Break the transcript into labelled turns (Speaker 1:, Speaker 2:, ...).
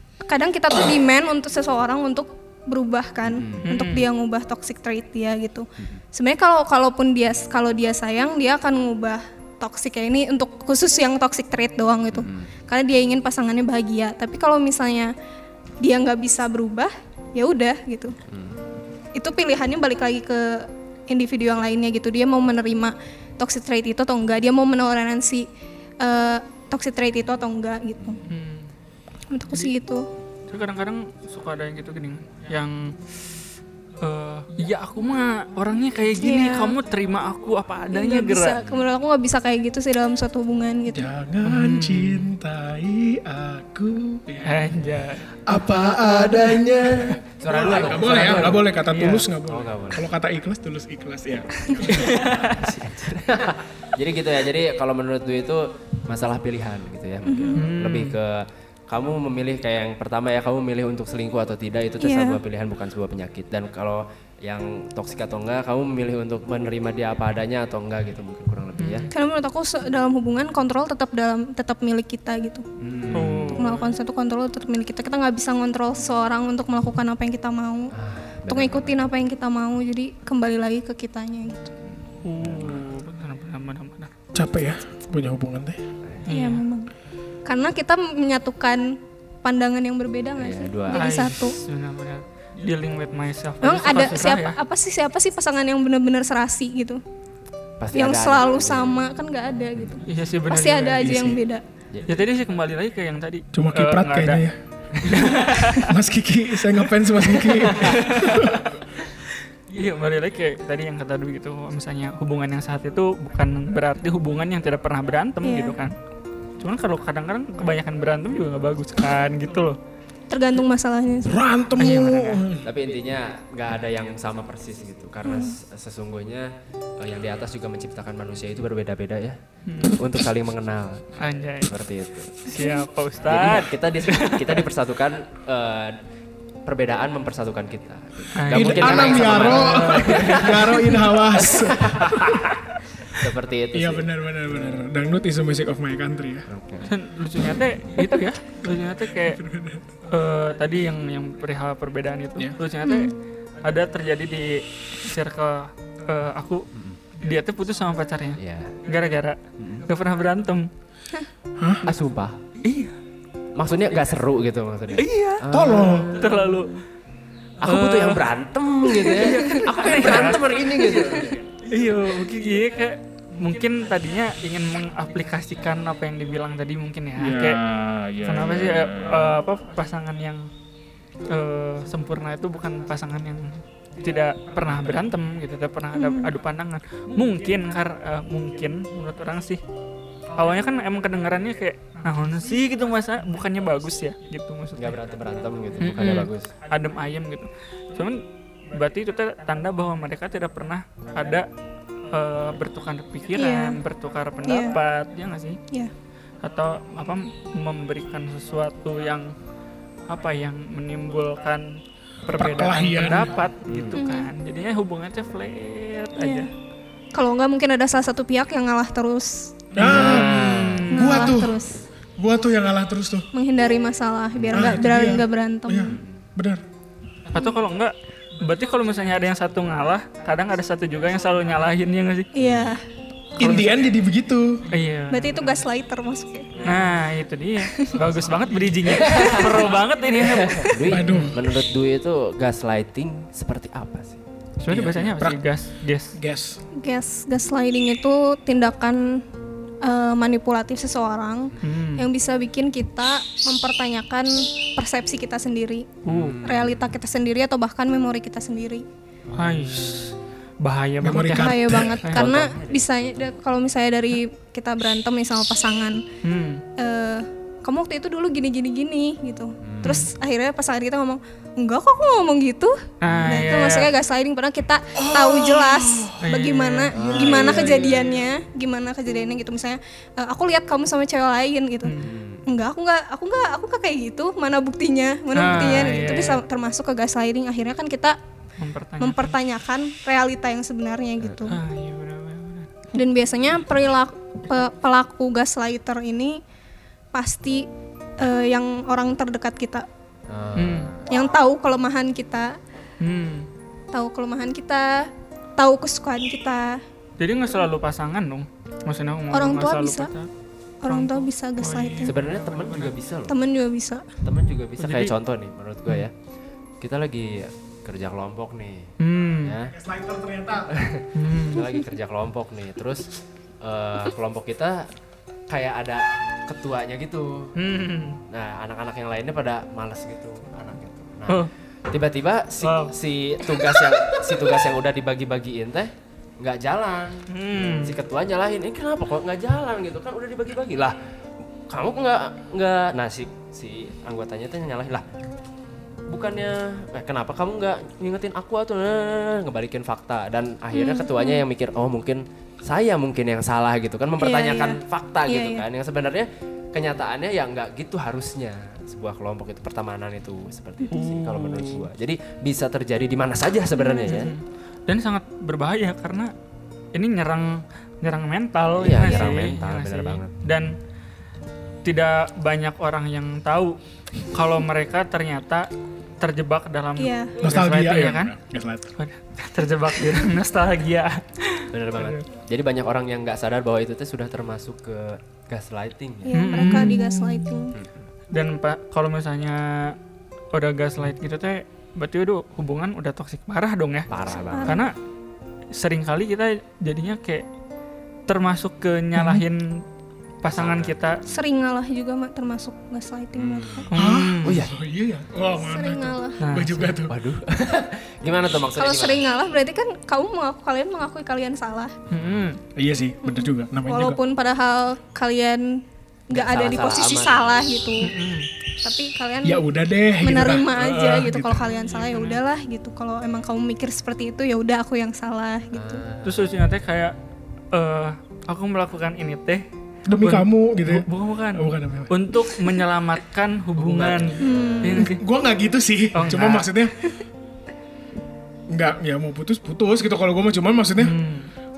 Speaker 1: Kadang kita tuh demand untuk seseorang untuk berubah kan, untuk dia ngubah toxic trait dia gitu. Sebenarnya kalau kalaupun dia kalau dia sayang dia akan ngubah toxic ya ini untuk khusus yang toxic trait doang gitu. Karena dia ingin pasangannya bahagia. Tapi kalau misalnya dia nggak bisa berubah, ya udah gitu itu pilihannya balik lagi ke individu yang lainnya gitu dia mau menerima toxic trait itu atau enggak dia mau menoleransi eh, toxic trait itu atau enggak gitu
Speaker 2: Hmm.
Speaker 1: menurut aku sih gitu
Speaker 2: Terus kadang-kadang suka ada yang gitu gini, yang eh ya aku mah orangnya kayak gini,
Speaker 1: Iya.
Speaker 2: kamu terima aku apa adanya
Speaker 1: Nggak bisa
Speaker 2: gerak.
Speaker 1: menurut aku nggak bisa kayak gitu sih dalam suatu hubungan gitu
Speaker 3: Ya. Jangan cintai aku
Speaker 2: Anjay.
Speaker 3: apa adanya.
Speaker 4: Suara dulu.
Speaker 3: Gak boleh ya, gak boleh kata tulus gak boleh.
Speaker 4: Oh, nggak boleh.
Speaker 3: Kalau kata ikhlas tulus ikhlas ya.
Speaker 4: jadi gitu ya jadi kalau menurut gue itu masalah pilihan gitu ya mungkin.
Speaker 1: Hmm.
Speaker 4: lebih ke kamu memilih kayak yang pertama ya kamu memilih untuk selingkuh atau tidak itu
Speaker 1: Iya.
Speaker 4: adalah sebuah pilihan bukan sebuah penyakit dan kalau yang toksik atau enggak kamu memilih untuk menerima dia apa adanya atau enggak gitu mungkin kurang lebih ya
Speaker 1: karena menurut aku se- dalam hubungan kontrol tetap dalam tetap milik kita gitu
Speaker 4: Hmm.
Speaker 2: Oh. Hmm.
Speaker 1: untuk melakukan satu kontrol tetap milik kita kita nggak bisa ngontrol seorang untuk melakukan apa yang kita mau untuk ngikutin apa yang kita mau jadi kembali lagi ke kitanya gitu
Speaker 2: Uh, benar benar benar benar.
Speaker 3: Capek ya punya hubungan teh.
Speaker 1: Iya memang. Karena kita menyatukan pandangan yang berbeda nggak
Speaker 4: Iya,
Speaker 1: sih?
Speaker 4: dua
Speaker 1: Jadi
Speaker 2: Ais,
Speaker 1: satu.
Speaker 2: Benar benar. Dealing with myself.
Speaker 1: Emang
Speaker 2: Aduh,
Speaker 1: ada
Speaker 2: suka-suka
Speaker 1: siapa
Speaker 2: ya.
Speaker 1: apa sih siapa sih pasangan yang benar-benar serasi gitu?
Speaker 4: pasti
Speaker 1: yang
Speaker 4: ada-
Speaker 1: selalu sama kan nggak ada gitu.
Speaker 2: Iya sih benar.
Speaker 1: Pasti
Speaker 2: juga.
Speaker 1: ada aja yang beda.
Speaker 2: Ya tadi sih kembali lagi ke yang tadi.
Speaker 3: Cuma
Speaker 2: Eh,
Speaker 3: kiprat
Speaker 2: nggak ada.
Speaker 3: kayaknya ya. Mas Kiki, saya ngefans Mas Kiki.
Speaker 2: Iya kembali lagi kayak tadi yang kata Dwi gitu. Misalnya hubungan yang saat itu bukan berarti hubungan yang tidak pernah berantem
Speaker 1: Iya.
Speaker 2: gitu kan. Cuman kalau kadang-kadang kebanyakan berantem juga nggak bagus kan gitu loh.
Speaker 1: Tergantung masalahnya. sih.
Speaker 3: Berantem.
Speaker 4: Iya, tapi intinya nggak ada yang sama persis gitu karena
Speaker 1: Hmm.
Speaker 4: s- sesungguhnya eh, yang di atas juga menciptakan manusia itu berbeda-beda ya
Speaker 1: Hmm.
Speaker 4: untuk saling mengenal
Speaker 2: Anjay.
Speaker 4: seperti itu
Speaker 2: Siapa
Speaker 4: Jadi
Speaker 2: Ustaz?
Speaker 4: kita di, kita dipersatukan eh, perbedaan mempersatukan kita. Gak
Speaker 3: In
Speaker 4: mungkin sama
Speaker 3: Anam
Speaker 4: yang sama.
Speaker 3: Yaro, Yaro in Hawas.
Speaker 4: Seperti itu.
Speaker 3: Iya
Speaker 4: sih.
Speaker 3: benar benar benar. Dangdut is the music of my country ya.
Speaker 4: Oke.
Speaker 2: Dan lucunya teh itu ya. Lucunya teh kayak eh, tadi yang yang perihal perbedaan itu.
Speaker 3: Iya.
Speaker 2: Lucunya teh ada terjadi di circle eh, aku. Dia tuh putus sama pacarnya.
Speaker 4: Iya.
Speaker 2: Gara-gara gak pernah berantem.
Speaker 4: Ah sumpah.
Speaker 2: Iya.
Speaker 4: Maksudnya gak seru gitu maksudnya.
Speaker 3: Tolong.
Speaker 2: Terlalu
Speaker 4: Aku butuh yang berantem gitu ya. Aku yang berantem hari ini gitu.
Speaker 2: Iya, mungkin iya kayak mungkin tadinya ingin mengaplikasikan apa yang dibilang tadi mungkin ya. Kayak
Speaker 4: Ah, iya.
Speaker 2: kenapa sih eh, eh, apa pasangan yang eh, sempurna itu bukan pasangan yang tidak pernah berantem gitu, tidak pernah ada
Speaker 1: Hmm.
Speaker 2: adu pandangan. Mungkin kar eh, mungkin menurut orang sih awalnya kan emang kedengarannya kayak nah sih gitu masa bukannya bagus ya gitu maksudnya
Speaker 4: Gak berantem berantem gitu.
Speaker 2: Mm-mm.
Speaker 4: Bukannya bagus.
Speaker 2: adem ayem gitu cuman berarti itu teh tanda bahwa mereka tidak pernah ada eh, bertukar pikiran
Speaker 1: Iya.
Speaker 2: bertukar pendapat ya nggak sih
Speaker 1: Ya.
Speaker 2: atau apa memberikan sesuatu yang apa yang menimbulkan perbedaan
Speaker 3: Perkelahian.
Speaker 2: pendapat gitu kan jadinya hubungannya flat aja
Speaker 1: Iya. Kalau nggak mungkin ada salah satu pihak yang ngalah terus.
Speaker 3: Nah, gua
Speaker 1: Ngalah
Speaker 3: tuh,
Speaker 1: terus.
Speaker 3: gua tuh yang ngalah terus tuh.
Speaker 1: Menghindari masalah biar
Speaker 3: Ah,
Speaker 1: nggak
Speaker 3: itu
Speaker 1: biar
Speaker 3: dia.
Speaker 1: nggak berantem.
Speaker 3: Iya, benar.
Speaker 2: atau kalau enggak berarti kalau misalnya ada yang satu ngalah kadang ada satu juga yang selalu nyalahin ya nggak sih
Speaker 1: Iya.
Speaker 3: In the end jadi begitu.
Speaker 2: iya
Speaker 1: Berarti itu gaslighter masuknya.
Speaker 2: Nah itu dia Bagus banget bridgingnya Pro banget ini
Speaker 4: Dwi,
Speaker 3: Aduh.
Speaker 4: menurut Dwi itu gaslighting seperti apa sih?
Speaker 3: Iya.
Speaker 2: Sebenernya bahasanya apa sih? Gas Gas
Speaker 3: Guys,
Speaker 1: Gas gaslighting itu tindakan eh, manipulatif seseorang
Speaker 2: hmm.
Speaker 1: yang bisa bikin kita mempertanyakan persepsi kita sendiri,
Speaker 2: Uh
Speaker 1: realita kita sendiri atau bahkan memori kita sendiri.
Speaker 2: Ais. Bahaya
Speaker 3: Memori
Speaker 2: banget ya
Speaker 3: card.
Speaker 1: Bahaya banget
Speaker 2: Kayak
Speaker 1: karena bisa da- kalau misalnya dari kita berantem nih sama pasangan,
Speaker 2: hmm.
Speaker 1: eh kamu waktu itu dulu gini gini gini gitu.
Speaker 2: Hmm.
Speaker 1: Terus akhirnya pasangan kita ngomong, "Enggak kok aku nggak ngomong gitu."
Speaker 2: Ah,
Speaker 1: nah, itu
Speaker 2: iya. Oh.
Speaker 1: maksudnya gaslighting padahal kita tahu jelas bagaimana
Speaker 2: iya, Ah,
Speaker 1: gimana kejadiannya, gimana kejadiannya gitu misalnya eh, aku lihat kamu sama cewek lain gitu. enggak aku nggak aku nggak aku nggak kayak gitu mana buktinya mana
Speaker 2: Hmm. Ah,
Speaker 1: buktinya
Speaker 2: iya,
Speaker 1: tapi
Speaker 2: iya.
Speaker 1: sam- termasuk ke gaslighting akhirnya kan kita
Speaker 2: mempertanyakan
Speaker 1: mempertanyakan realita yang sebenarnya gitu
Speaker 2: ah iya benar benar, benar.
Speaker 1: dan biasanya perilaku pe- pelaku gaslighter ini pasti eh, yang orang terdekat kita
Speaker 2: hmm
Speaker 1: yang tahu kelemahan kita
Speaker 2: hmm
Speaker 1: tahu kelemahan kita tahu kesukaan kita
Speaker 2: jadi nggak selalu pasangan dong maksudnya aku ngomong
Speaker 1: Orang
Speaker 2: nggak
Speaker 1: tua
Speaker 2: selalu
Speaker 1: bisa.
Speaker 2: pacar.
Speaker 1: orang tua oh, iya. bisa gaslighting
Speaker 4: Sebenarnya teman juga bisa loh.
Speaker 1: temen juga bisa
Speaker 4: Teman juga bisa kayak
Speaker 2: Jadi-
Speaker 4: contoh nih menurut gue ya. Kita lagi kerja kelompok nih.
Speaker 2: hmm
Speaker 4: Ya.
Speaker 3: Gaslighter ternyata.
Speaker 2: hmm
Speaker 4: Kita lagi kerja kelompok nih. Terus eh, kelompok kita kayak ada ketuanya gitu.
Speaker 2: hmm
Speaker 4: Nah, anak-anak yang lainnya pada males gitu, anak gitu. Nah,
Speaker 2: oh
Speaker 4: tiba-tiba si,
Speaker 2: Wow.
Speaker 4: si tugas yang si tugas yang udah dibagi-bagiin teh nggak jalan.
Speaker 2: hmm
Speaker 4: Si ketua nyalahin, ini kenapa kok nggak jalan gitu kan udah dibagi-bagi lah. Kamu kok nggak nggak nah si, si anggotanya teh nyalahin lah. Bukannya eh, kenapa kamu nggak ngingetin aku atau nah, ngebalikin fakta dan akhirnya ketuanya yang mikir oh mungkin saya mungkin yang salah gitu kan mempertanyakan
Speaker 1: iya.
Speaker 4: fakta
Speaker 1: Iya,
Speaker 4: gitu
Speaker 1: iya.
Speaker 4: kan yang sebenarnya kenyataannya ya nggak gitu harusnya sebuah kelompok itu pertemanan itu seperti itu sih kalau menurut
Speaker 1: Hmm.
Speaker 4: gua jadi bisa terjadi di mana saja sebenarnya ya
Speaker 2: dan sangat berbahaya karena ini nyerang nyerang mental
Speaker 4: Iya,
Speaker 2: nggak
Speaker 4: nyerang
Speaker 2: sih?
Speaker 4: mental,
Speaker 2: Iya nggak
Speaker 4: bener
Speaker 2: sih?
Speaker 4: banget.
Speaker 2: dan tidak banyak orang yang tahu kalau mereka ternyata terjebak dalam
Speaker 1: Iya.
Speaker 3: Nostalgia
Speaker 2: gaslighting,
Speaker 3: ya,
Speaker 2: ya kan
Speaker 3: Gaslighter.
Speaker 2: Waduh, terjebak di dalam nostalgia
Speaker 4: bener banget jadi banyak orang yang nggak sadar bahwa itu tuh sudah termasuk ke gaslighting ya
Speaker 1: ya mereka di gaslighting
Speaker 2: dan pak kalau misalnya udah gaslight gitu teh berarti udah hubungan udah toksik parah dong ya
Speaker 4: parah banget
Speaker 2: karena seringkali kita jadinya kayak termasuk ke
Speaker 3: Hmm.
Speaker 2: nyalahin pasangan kita
Speaker 1: sering ngalah juga Ma, termasuk gaslighting mereka
Speaker 2: Hmm.
Speaker 4: oh iya
Speaker 3: Oh iya ya. Wah, mana
Speaker 1: sering
Speaker 3: tuh.
Speaker 1: ngalah
Speaker 2: Nah,
Speaker 3: Gue juga tuh.
Speaker 4: waduh gimana tuh maksudnya
Speaker 1: kalau
Speaker 4: gimana?
Speaker 1: sering ngalah berarti kan kamu mengaku kalian mengakui kalian salah
Speaker 2: Hmm.
Speaker 3: Iya sih, bener juga. Namanya juga.
Speaker 1: walaupun padahal kalian nggak ada di
Speaker 4: salah-salah
Speaker 1: posisi
Speaker 4: amat.
Speaker 1: salah gitu tapi kalian
Speaker 3: Ya udah deh. gitu
Speaker 1: menerima
Speaker 3: dah.
Speaker 1: aja
Speaker 3: Ah,
Speaker 1: gitu, kalau kalian salah ya udahlah gitu kalau emang kamu mikir seperti itu ya udah aku yang salah gitu
Speaker 3: Nah,
Speaker 2: Terus lucunya teh kayak eh aku melakukan ini teh
Speaker 3: Demi
Speaker 2: Un-
Speaker 3: kamu gitu. ya.
Speaker 2: Bu- bukan bukan.
Speaker 3: Oh, bukan, bukan.
Speaker 2: Untuk menyelamatkan hubungan. Iya nggak sih?
Speaker 3: Gue nggak gitu sih.
Speaker 2: Oh,
Speaker 3: Cuma
Speaker 2: nggak.
Speaker 3: maksudnya nggak ya mau putus putus gitu kalau gue mah cuman maksudnya
Speaker 2: Hmm.